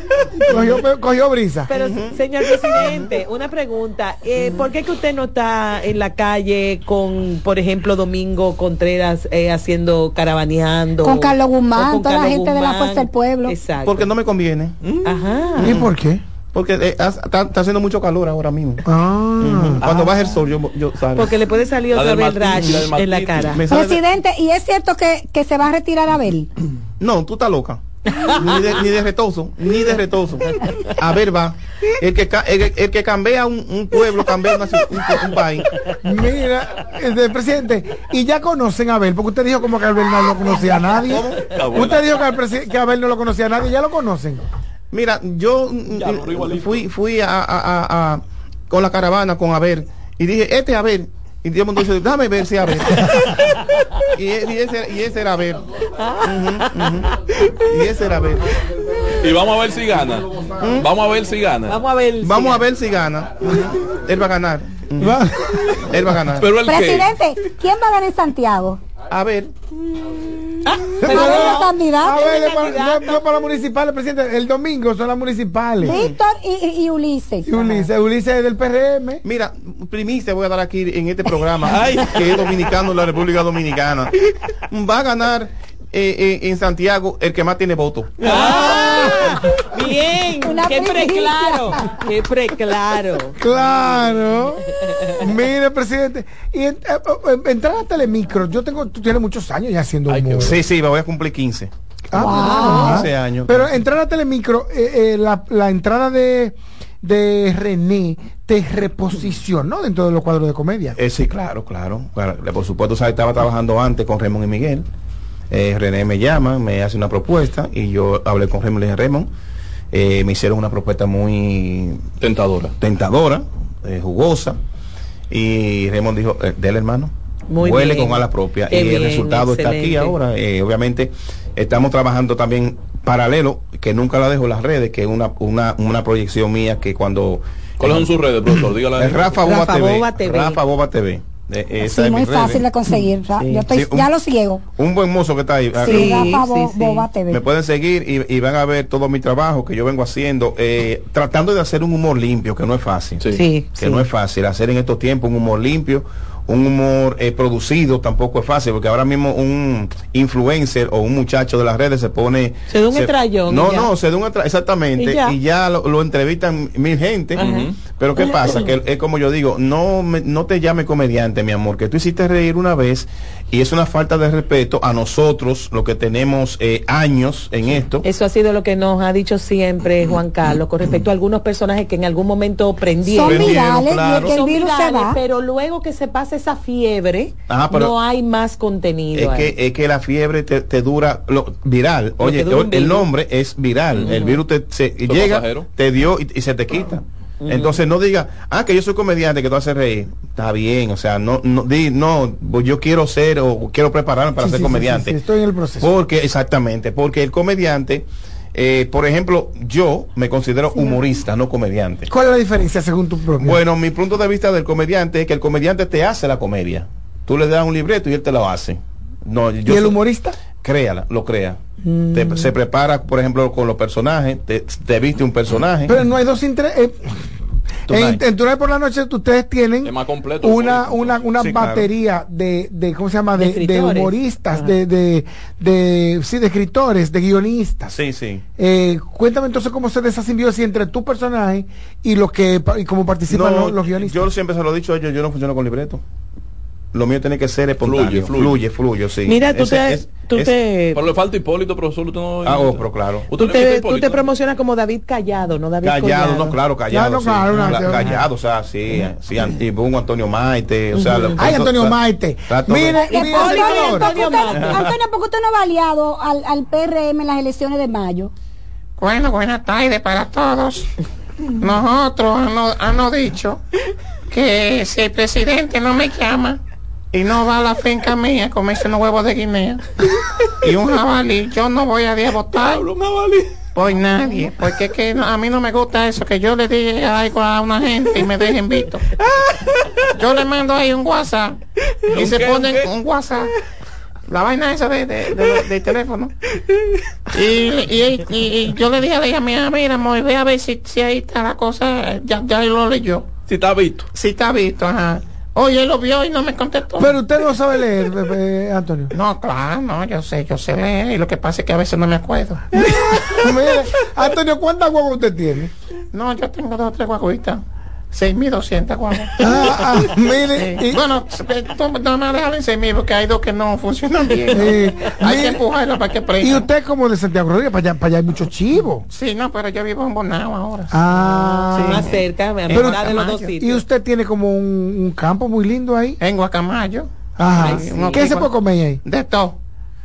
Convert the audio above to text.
cogió, brisa. Pero, señor presidente, una pregunta. Eh, ¿Por qué que usted no está en la calle con, por ejemplo, Domingo Contreras eh, haciendo caravaneando? Con Carlos Guzmán, toda la gente de la Fuerza del Pueblo. Exacto. Porque no me conviene. Ajá. ¿Y por qué? Porque eh, está, haciendo mucho calor ahora mismo. Ah. Cuando ah. baje el sol, yo, yo Porque le puede salir otra vez rash en la cara. Presidente, ¿y es cierto que, que se va a retirar Abel? No, tú estás loca ni, de, ni de retoso, ni de retoso. A ver, va. El que, el, que cambia un, pueblo, cambia un, país. Mira, el presidente, y ya conocen a Abel, porque usted dijo como que Abel no lo conocía a nadie. Usted dijo que, que Abel no lo conocía a nadie, ya lo conocen. Mira, yo fui, fui a, a, con la caravana con Abel y dije, este Abel y Dios me dice, déjame ver si a ver. y, ese, y ese era ver. Y ese era ver. Y vamos a ver si gana. ¿Mm? Vamos a ver si gana. Vamos a ver si Vamos a ver si gana. Él va a ganar. Él va a ganar. Pero el Presidente, ¿quién va a ganar en Santiago? A ver. Ah, pero, candidato. no, para las municipales, presidente. El domingo son las municipales. Víctor y, Ulises. Y Ulises. Ulises es del PRM. Mira, primicia voy a dar aquí en este programa. Ay, que es dominicano en la República Dominicana. Va a ganar eh, eh, en Santiago el que más tiene votos. Ah, bien, qué preclaro, qué preclaro. Claro. Mire, presidente, y eh, entrar a Telemicro, yo tengo, tú tienes muchos años ya haciendo humor. Sí, sí, me voy a cumplir 15. Ah, años. Pero entrar a Telemicro, eh, eh, la, la, entrada de, de René te reposicionó dentro de los cuadros de comedia. Eh, sí, claro, claro. por supuesto, ¿sabes? estaba trabajando antes con Raymond y Miguel. René me llama, me hace una propuesta y yo hablé con Raymond y le dije, Raymond, me hicieron una propuesta muy tentadora. Tentadora, jugosa. Y Raymond dijo, del hermano muy huele con ala propia y el resultado está aquí ahora. Eh, obviamente estamos trabajando también paralelo, que nunca la dejo en las redes, que es una, una, una proyección mía que cuando... ¿Cuáles son sus redes, profesor? Dígala. Rafa Boba TV. Rafa Boba TV. Eh, sí, muy fácil de conseguir. Yo estoy, ya lo ciego. Un buen mozo que está ahí. Sí, Rafa Boba TV. Me pueden seguir y, y, van a ver todo mi trabajo que yo vengo haciendo, eh, tratando de hacer un humor limpio, que no es fácil. Sí. Que no es fácil hacer en estos tiempos un humor limpio un humor eh, producido tampoco es fácil, porque ahora mismo un influencer o un muchacho de las redes se pone... Se da un. No, no, se da un exactamente, y ya, lo, entrevistan mil gente. Pero ¿qué pasa? Que es como yo digo, no, no te llame comediante, mi amor, que tú hiciste reír una vez y es una falta de respeto a nosotros, lo que tenemos eh, años en esto. Eso ha sido lo que nos ha dicho siempre Juan Carlos con respecto a algunos personajes que en algún momento prendieron. Son virales el virus se va. Pero luego que se pasa esa fiebre, no hay más contenido. Es, que, es que la fiebre te, dura lo, viral. Oye, el nombre es viral. El virus te, llega, te dio y, se te quita. Entonces no diga, ah, que yo soy comediante, que tú haces reír. Está bien, o sea, no, no, di, no, yo quiero ser o quiero prepararme para ser comediante. estoy en el proceso. Porque, exactamente, porque el comediante, eh, por ejemplo, yo me considero humorista, no comediante. ¿Cuál es la diferencia según tu propio? Bueno, mi punto de vista del comediante es que el comediante te hace la comedia. Tú le das un libreto y él te lo hace. No, yo ¿Y el humorista? Créala, lo crea. Mm. se prepara, por ejemplo, con los personajes, te, viste un personaje. Pero no hay dos intereses. Eh, en, en por la noche ustedes tienen una, una, una batería de, de, ¿cómo se llama? De, humoristas, de, de, de, sí, de escritores, de guionistas. Sí, sí. Eh, cuéntame entonces cómo se esa simbiosis entre tu personaje y lo que y cómo participan los, guionistas. Yo siempre se lo he dicho a ellos, yo no funciono con libreto lo mío tiene que ser espontáneo. Fluye, fluye, sí. Mira, tú te... tú te... Pero le falta Hipólito, profesor. Usted no... Ah, oh, pero claro. Tú te, tú te promocionas como David Callado, no David Callado. no, claro, Callado. Claro, claro, callado, o sea, sí. Sí, Antibungo, Antonio Maite, o sea... Ay, Antonio Maite. Mire, Antonio Maite. Antonio, ¿por qué usted no ha baleado al, al PRM en las elecciones de mayo? Bueno, buenas tardes para todos. Nosotros hemos dicho que si el presidente no me llama y no va a la finca mía a comerse unos huevos de guinea y un jabalí, yo no voy a votar por nadie, porque que a mí no me gusta eso, que yo le diga algo a una gente y me dejen visto. Yo le mando ahí un WhatsApp y se ponen un WhatsApp la vaina esa de, de, teléfono. Y, y, yo le dije a ella, mira, mira, ve a ver si, si ahí está la cosa, ya, ya lo leyó. Si está visto. Si está visto, ajá. Oye, él lo vio y no me contestó. Pero usted no sabe leer, Antonio. No, claro, no, yo sé, yo sé leer. Y lo que pasa es que a veces no me acuerdo. Antonio, ¿cuántas guaguas usted tiene? No, yo tengo dos o tres guaguitas. 6.200 guaguas. Ah, ah, mire. Y, bueno, no me dejan en 6.000 porque hay dos que no funcionan bien. hay que empujarla para que prenda. Y usted como de Santiago Rodríguez, para allá, para allá hay muchos chivos. Sí, no, pero yo vivo en Bonao ahora. Ah. Sí, más cerca, pero, de los dos sitios. Y usted tiene como un, un campo muy lindo ahí. En Guacamayo. Ajá. ¿Qué se puede comer ahí? De todo.